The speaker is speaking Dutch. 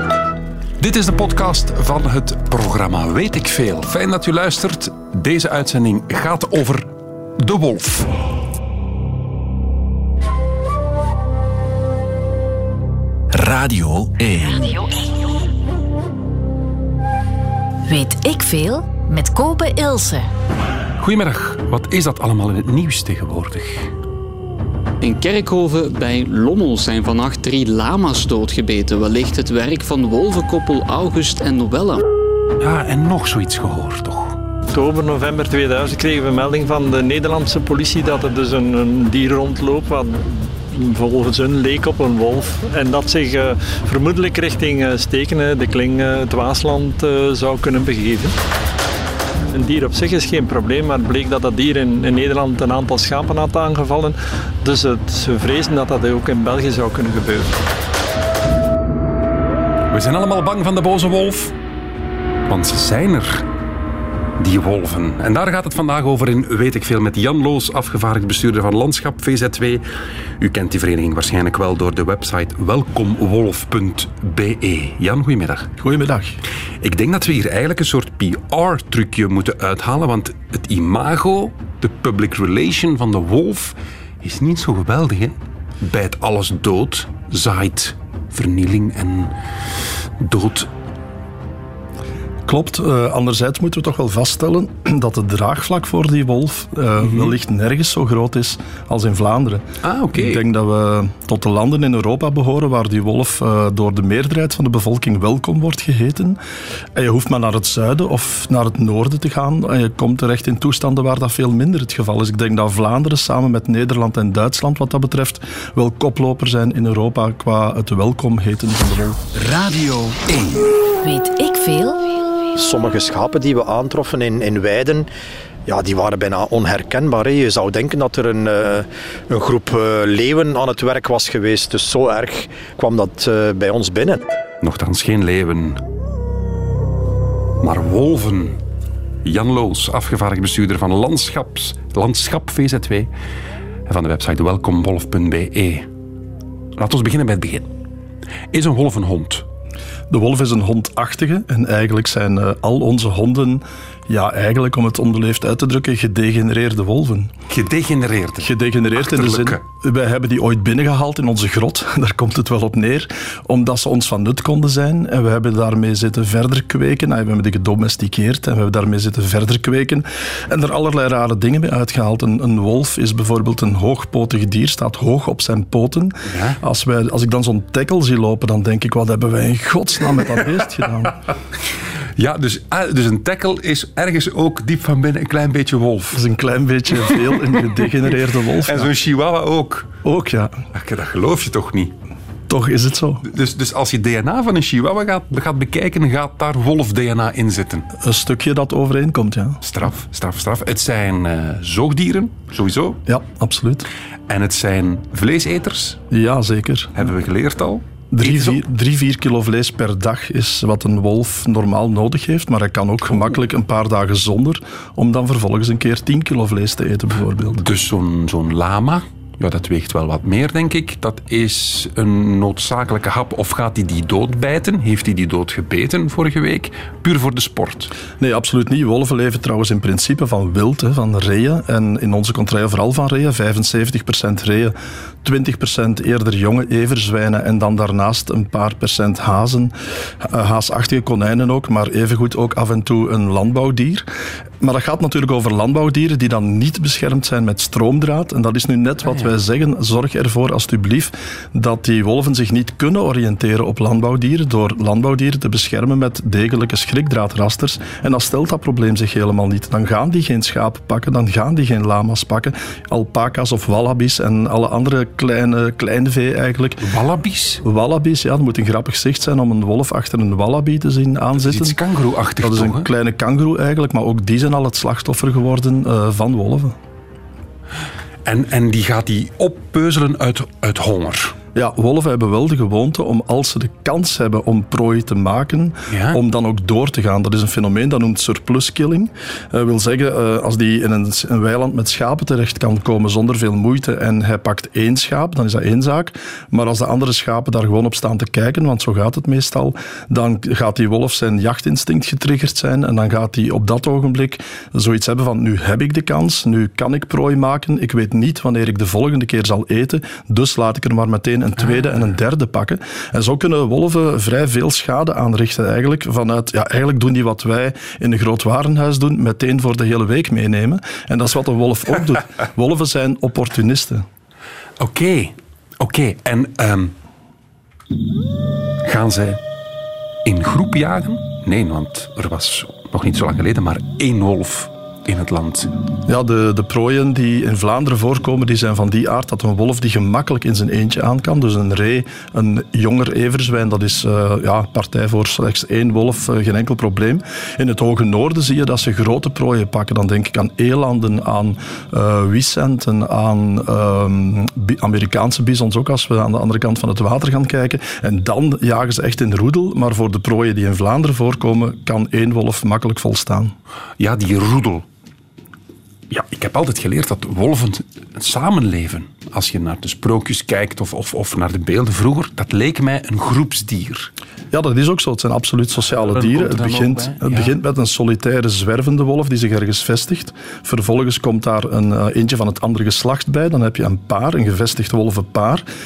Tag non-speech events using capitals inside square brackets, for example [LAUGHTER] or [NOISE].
Dit is de podcast van het programma Weet ik Veel. Fijn dat u luistert. Deze uitzending gaat over de wolf. Radio 1. Weet ik veel met Kopen Ilse. Goedemiddag. Wat is dat allemaal in het nieuws tegenwoordig? In Kerkhoven bij Lommel zijn vannacht drie lama's doodgebeten. Wellicht het werk van wolvenkoppel August en Noelle. Ja, en nog zoiets gehoord, toch? oktober, november 2000 kregen we melding van de Nederlandse politie dat er dus een, een dier rondloopt wat volgens hun leek op een wolf. En dat zich uh, vermoedelijk richting uh, Steken, de Kling, uh, het Waasland zou kunnen begeven. Een dier op zich is geen probleem, maar het bleek dat dat dier in, in Nederland een aantal schapen had aangevallen. Dus het, ze vrezen dat dat ook in België zou kunnen gebeuren. We zijn allemaal bang van de boze wolf, want ze zijn er die wolven. En daar gaat het vandaag over in Weet ik Veel met Jan Loos, afgevaardigd bestuurder van Landschap VZ2. U kent die vereniging waarschijnlijk wel door de website welkomwolf.be. Jan, goedemiddag. Goedemiddag. Ik denk dat we hier eigenlijk een soort PR-trucje moeten uithalen, want het imago, de public relation van de wolf, is niet zo geweldig. Hè? Bijt alles dood, zaait vernieling en dood Klopt. Uh, anderzijds moeten we toch wel vaststellen [CLEARS THROAT] dat het draagvlak voor die wolf uh, mm-hmm. wellicht nergens zo groot is als in Vlaanderen. Ah, oké. Ik denk dat we tot de landen in Europa behoren waar die wolf uh, door de meerderheid van de bevolking welkom wordt geheten. En je hoeft maar naar het zuiden of naar het noorden te gaan en je komt terecht in toestanden waar dat veel minder het geval is. Ik denk dat Vlaanderen samen met Nederland en Duitsland wat dat betreft wel koploper zijn in Europa qua het welkom heten van de wolf. Radio 1. Weet ik veel? Sommige schapen die we aantroffen in, in weiden, ja, die waren bijna onherkenbaar. Je zou denken dat er een, uh, een groep uh, leeuwen aan het werk was geweest. Dus zo erg kwam dat uh, bij ons binnen. Nochtans geen leeuwen, maar wolven. Jan Loos, afgevaardigd bestuurder van Landschaps, Landschap VZ2 en van de website welkomwolf.be. Laten we beginnen bij het begin. Is een wolf een hond? De wolf is een hondachtige en eigenlijk zijn uh, al onze honden ja, eigenlijk om het onbeleefd uit te drukken, gedegenereerde wolven. Gedegenereerde? Gedegenereerd in de zin, wij hebben die ooit binnengehaald in onze grot, [LAUGHS] daar komt het wel op neer, omdat ze ons van nut konden zijn. En we hebben daarmee zitten verder kweken, nou, we hebben die gedomesticeerd en we hebben daarmee zitten verder kweken. En er allerlei rare dingen mee uitgehaald. Een, een wolf is bijvoorbeeld een hoogpotig dier, staat hoog op zijn poten. Ja? Als, wij, als ik dan zo'n tackle zie lopen, dan denk ik, wat hebben wij in godsnaam met dat beest gedaan? Ja, dus, ah, dus een tackle is ergens ook diep van binnen een klein beetje wolf. Dat is een klein beetje veel een gedegenereerde wolf. En zo'n chihuahua ook. Ook, ja. Dat geloof je toch niet? Toch is het zo. Dus, dus als je DNA van een chihuahua gaat, gaat bekijken, gaat daar wolf-DNA in zitten? Een stukje dat overeenkomt, ja. Straf, straf, straf. Het zijn uh, zoogdieren, sowieso. Ja, absoluut. En het zijn vleeseters. Ja, zeker. Hebben we geleerd al. Drie vier, drie, vier kilo vlees per dag is wat een wolf normaal nodig heeft, maar hij kan ook gemakkelijk een paar dagen zonder, om dan vervolgens een keer 10 kilo vlees te eten bijvoorbeeld. Dus zo'n zo'n lama, ja, dat weegt wel wat meer, denk ik. Dat is een noodzakelijke hap. Of gaat hij die doodbijten? Heeft hij die dood gebeten vorige week? Puur voor de sport? Nee, absoluut niet. Wolven leven trouwens in principe van wild, hè, van reeën. En in onze contraille vooral van reeën. 75% reeën, 20% eerder jonge everzwijnen en dan daarnaast een paar procent hazen. Eh, haasachtige konijnen ook, maar evengoed ook af en toe een landbouwdier. Maar dat gaat natuurlijk over landbouwdieren die dan niet beschermd zijn met stroomdraad. En dat is nu net wat ah, wij zeggen. Zorg ervoor alstublieft dat die wolven zich niet kunnen oriënteren op landbouwdieren door landbouwdieren te beschermen met degelijke schrikdraadrasters. En als stelt dat probleem zich helemaal niet, dan gaan die geen schapen pakken, dan gaan die geen lama's pakken. Alpaca's of wallabies en alle andere kleine, kleine vee eigenlijk. Wallabies? Wallabies, ja. Het moet een grappig zicht zijn om een wolf achter een wallaby te zien aanzitten. Dat is iets kangoeroe-achtig Dat is een kleine kangoeroe eigenlijk, maar ook die zijn al het slachtoffer geworden uh, van wolven. En, en die gaat die oppeuzelen uit, uit honger? Ja, wolven hebben wel de gewoonte om als ze de kans hebben om prooi te maken, Ja. om dan ook door te gaan. Dat is een fenomeen dat noemt surplus killing. Dat wil zeggen, eh, als die in een, een weiland met schapen terecht kan komen zonder veel moeite en hij pakt één schaap, dan is dat één zaak. Maar als de andere schapen daar gewoon op staan te kijken, want zo gaat het meestal, dan gaat die wolf zijn jachtinstinct getriggerd zijn en dan gaat hij op dat ogenblik zoiets hebben van nu heb ik de kans, nu kan ik prooi maken, ik weet niet wanneer ik de volgende keer zal eten, dus laat ik er maar meteen een tweede en een derde pakken. En zo kunnen wolven vrij veel schade aanrichten eigenlijk. Vanuit, ja, eigenlijk doen die wat wij in een groot warenhuis doen, meteen voor de hele week meenemen. En dat is wat een wolf ook doet. [LAUGHS] Wolven zijn opportunisten. Oké, oké. En ehm, gaan zij in groep jagen? Nee, want er was nog niet zo lang geleden maar één wolf in het land. Ja, de, de prooien die in Vlaanderen voorkomen, die zijn van die aard dat een wolf die gemakkelijk in zijn eentje aan kan. Dus een ree, een jonger everzwijn, dat is eh, ja, partij voor slechts één wolf, eh, geen enkel probleem. In het hoge noorden zie je dat ze grote prooien pakken. Dan denk ik aan elanden, aan eh wiesenten, aan ehm, Amerikaanse bisons ook, als we aan de andere kant van het water gaan kijken. En dan jagen ze echt in roedel, maar voor de prooien die in Vlaanderen voorkomen, kan één wolf makkelijk volstaan. Ja, die roedel. Ja, ik heb altijd geleerd dat wolven samenleven. Als je naar de sprookjes kijkt of, of, of naar de beelden vroeger, dat leek mij een groepsdier. Ja, dat is ook zo. Het zijn absoluut sociale dieren. Het begint, het ja. begint met een solitaire zwervende wolf die zich ergens vestigt. Vervolgens komt daar een eh, eentje van het andere geslacht bij. Dan heb je een paar, een gevestigd wolvenpaar.